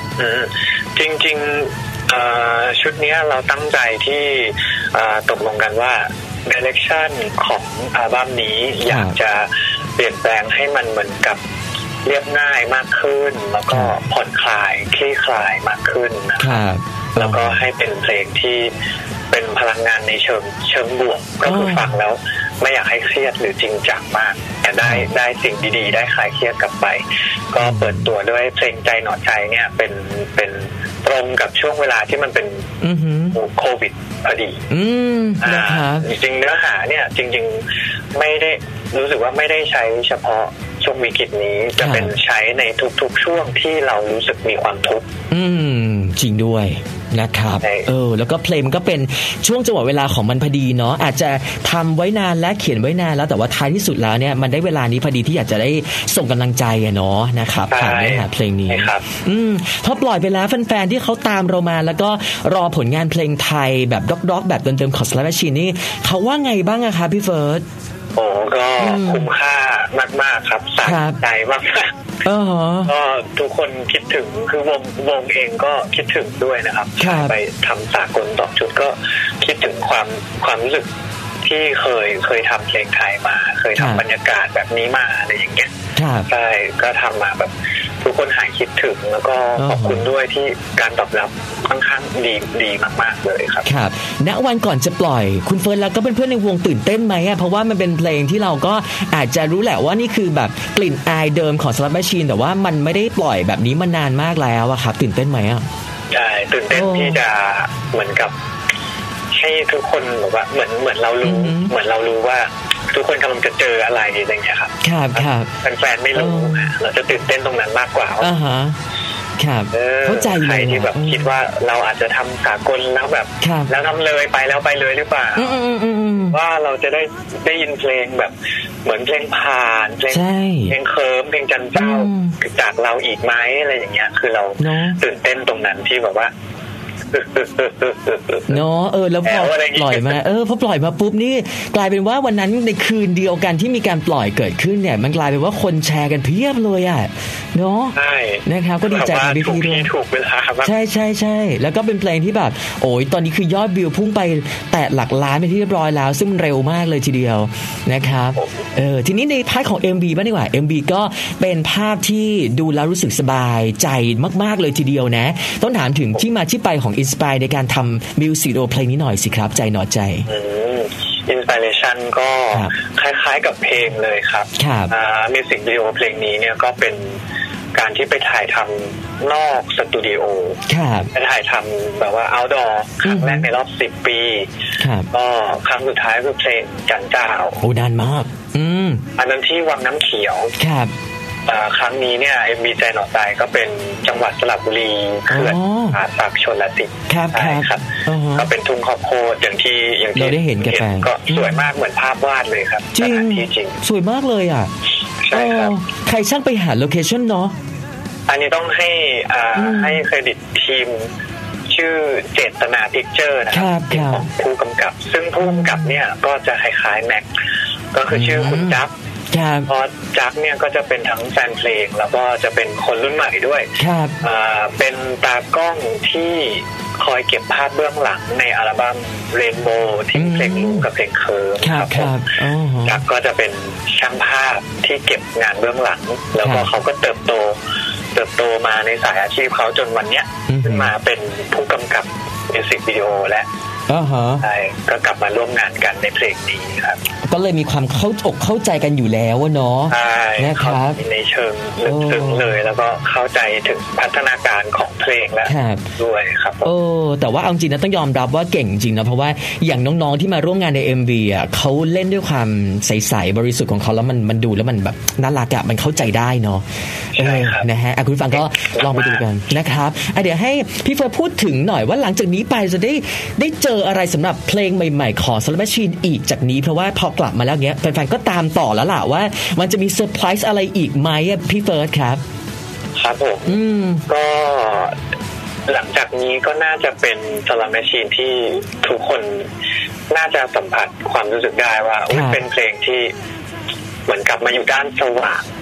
อืมจริงๆเอ่อชุดเนี้ยเราตั้งใจที่เอ่อตกลงกันว่าเดเรคชันของอัลบั้มนี้อยากจะเปลี่ยนแปลงให้มันเหมือนกับเรียบง่ายมากขึ้น แล้วก็ ครับ ผ่อนคลายคลี่คลายมากขึ้นนะครับ แล้วก็ให้เป็นเพลงที่เป็นพลังงานในเชิงเชิงบวกก็คือ เออ ฟังแล้ว ไม่อยากให้เครียดหรือจริงจังมาก แต่ได้ได้สิ่งดีๆ ได้คลายเครียดกลับไป ก็เปิดตัวด้วยเพลงใจหนอใจเนี่ยเป็นเป็นตรงกับช่วงเวลาที่มันเป็น อือหือ โควิดพอดี อืม อ่า นะครับ จริงๆเนื้อหาเนี่ยจริงๆไม่ได้รู้สึกว่าไม่ได้ใช้เฉพาะช่วงวิกฤตนี้จะเป็นใช้ในทุกๆช่วงที่เรารู้สึกมีความทุกข์ อืมจริงด้วยนะครับ ใช่ เออ แล้วก็เพลงมันก็เป็นช่วงจังหวะเวลาของมันพอดีเนาะอาจจะทำไว้นานและเขียนไว้นานแล้วแต่ว่าท้ายที่สุดแล้วเนี่ยมันได้เวลานี้พอดีที่อยากจะได้ส่งกำลังใจอะเนาะนะครับผ่านเนื้อหาเพลงนี้ ใช่ครับ อืมพอปล่อยไปแล้วแฟนๆที่เขาตามเรามาแล้วก็รอผลงานเพลงไทยแบบด็อกๆ แบบเดิมๆของสลัมชีนี่เขาว่าไงบ้างอะคะพี่เฟิร์ส โอ้ก็ อืม คุ้มค่ามากๆครับสะ ครับ ใจมากๆ เออเหรอ ก็ทุกคนคิดถึงคือวงวงเองก็คิดถึงด้วยนะครับ ครับ ไปทำสากลต่อชุดก็คิดถึงความความรู้สึกที่เคยเคยทำเพลงไทยมา เคยทำบรรยากาศแบบนี้มาอะไรอย่างเงี้ย ครับ ใช่ก็ทำมาแบบทุกคนหายคิดถึงแล้วก็ขอบคุณด้วยที่การตอบรับค่อนข้างดีดีมากๆเลยครับ ครับณวันก่อนจะปล่อยคุณเฟิร์นแล้วก็เป็นเพื่อนในวงตื่นเต้นไหมอะเพราะว่ามันเป็นเพลงที่เราก็อาจจะรู้แหละว่านี่คือแบบกลิ่นอายเดิมของสลัมชีนแต่ว่ามันไม่ได้ปล่อยแบบนี้มานานมากแล้วอะครับตื่นเต้นไหมอะ ใช่ตื่นเต้น โอ้ ที่จะเหมือนกับ ให้ทุกคนแบบว่าเหมือนเหมือนเรารู้ อือหือ เหมือนเรารู้ว่า ทุกคนกำลังจะเจออะไรอะไรอย่างเงี้ยครับ ครับครับ แฟนๆไม่รู้ อ๋อ เราจะตื่นเต้นตรงนั้นมากกว่า อ่าฮะครับ ออ เข้าใจ ใค เล ร ย ที่ อะ แบบคิดว่าเราอาจจะทำสากลแล้วแบบ ครับ แล้วทำเลยไปแล้วไปเลยหรือเปล่า อืมอืมอืมอืม ว่าเราจะได้ได้ยินเพลงแบบ เหมือนเพลงผ่านเพลง ใช่ เพลงเคิร์มเพลงจันเจ้า อืม จากเราอีกไหมอะไรอย่างเงี้ย คือเรา เนาะ ตื่นเต้นตรงนั้นที่แบบว่า เนาะเออแล้วพอ แอบอะไรอย่างงี้ ปล่อยมาเออพอปล่อยมาปุ๊บนี่กลายเป็นว่าวันนั้นในคืนเดียวกันที่มีการปล่อยเกิดขึ้นเนี่ย มันกลายเป็นว่าคนแชร์กันเพียบเลยอ่ะ เนาะ ใช่ นะครับก็ดีใจกับ ถูก พี่ๆด้ว ที่ ย ถูกเวลาบ้าง ใช่ใช่ใช่แล้วก็เป็นเพลงที่แบบโอ้ยตอนนี้คือยอดวิวพุ่งไปแตะหลักล้านเป็นที่เรียบร้อยแล้ว ซึ่งมันเร็วมากเลยทีเดียวนะครับ ผม เออทีนี้ในพาร์ทของ MV บ้างดีกว่า MV ก็เป็นภาพที่ดูแล้วรู้สึกสบายใจมากๆเลยทีเดียวนะ ต้องถามถึงที่มาที่ไปของอินสปายในการทำมิวสิกวิดีโอเพลงนี้หน่อยสิครับ ใจหนอใจ อินสปิเรชันก็ ครับ คล้ายๆกับเพลงเลยครับ ครับ มิวสิกวิดีโอเพลงนี้เนี่ยก็เป็นการที่ไปถ่ายทำนอกสตูดิโอ ครับ ไปถ่ายทำแบบว่า outdoor ครั้งแรก อือฮึ ในรอบสิบปี ครับ ก็ครั้งสุดท้ายคือเพลงจันเจ้า โอ้นานมาก อืม อันนั้นที่วังน้ำเขียว ครับ อ่าครั้งนี้เนี่ยเอ็มบีใจหนอตายก็เป็นจังหวัดสระบุรีเขื่อนป่าศักชนละติ ครับค ใช่ รับ ครับ อ๋อฮะ ก็เป็นทุ่งข้าวโพดอย่างที่อย่างที่ เราได้เห็นกับแปลง ก็สวยมากเหมือนภาพวาดเลยครับ จริ ส ง ถานที่จริง สวยมากเลยอ่ะ ใช่ครับ เออใครช่างไปหาโลเคชั่นเนาะ อันนี้ต้องให้อ่า อืม ให้เครดิตทีม ชื่อเจตนาพิกเจอร์นะค ครั รั บบ ครับ ของผู้กำกับ ซึ่งผู้กำกับเนี่ยก็จะคล้ายๆแม็กก็คือชื่ออ ม คุณจักร ครับ พอจักรเนี่ยก็จะเป็นทั้งแฟนเพลง แล้วก็จะเป็นคนรุ่นใหม่ด้วย ครับ อ่าเป็นตากล้องที่คอยเก็บภาพเบื้องหลังในอัลบั้มเรนโบว์ที่ อืม เพลงลูกกับเพลงเคิร์ ครับ ผ ค ม รับอ๋อฮะ จักรก็จะเป็นช่างภาพที่เก็บงานเบื้องหลัง แล้วคก็รับ เขาก็เติบโต เติบโตมาในสายอาชีพเขาจนวันเนี้ย อือฮึ ขึ้นมาเป็นผู้กำกับมิวสิกวิดีโอและ อ๋อฮะ ใช่ก็กลับมาร่วมงานกันในเพลงนี้ครับ ก็เลยมีความเข้าอกเข้าใจกันอยู่แล้วอะเนาะ ใช่ นะครั เขา บ ในเชิงลึกซึ้ง โอ้ เลยแล้วก็เข้าใจถึงพัฒนาการของเพลงและ ครับ ด้วยครับผม เออแต่ว่าเอาจริงนะต้องยอมรับว่าเก่งจริงนะเพราะว่าอย่างน้องๆที่มาร่วมงานใน MV อ่ะเขาเล่นด้วยความใสๆบริสุทธิ์ของเขาแล้วมันมันดูแล้วมันแบบน่ารักอะมันเข้าใจได้เนาะเอ ใช่ อ ครับ นะฮะอ่ะคุณผู้ฟังก็ลองไปดูกันนะครับอ่ะเดี๋ยวให้พี่เฟิร์นพูดถึงหน่อยว่าหลังจากนี้ไปจะได้ได้เจออะไรสำหรับเพลงใหม่ๆ ของสลัมชีนอีกจากนี้เพราะว่าพอกลับมาแล้วเงี้ยแฟนๆก็ตามต่อแล้วล่ะว่า มันจะมีเซอร์ไพรส์อะไรอีกไหมอะพี่เฟิร์สครับ ครับผม อืม ก็หลังจากนี้ก็น่าจะเป็นสลัมแมชชีนที่ทุกคนน่าจะสัมผัสความรู้สึกได้ว่าอุ๊ย ครับ เป็นเพลงที่เหมือนกลับมาอยู่ด้านสว่าง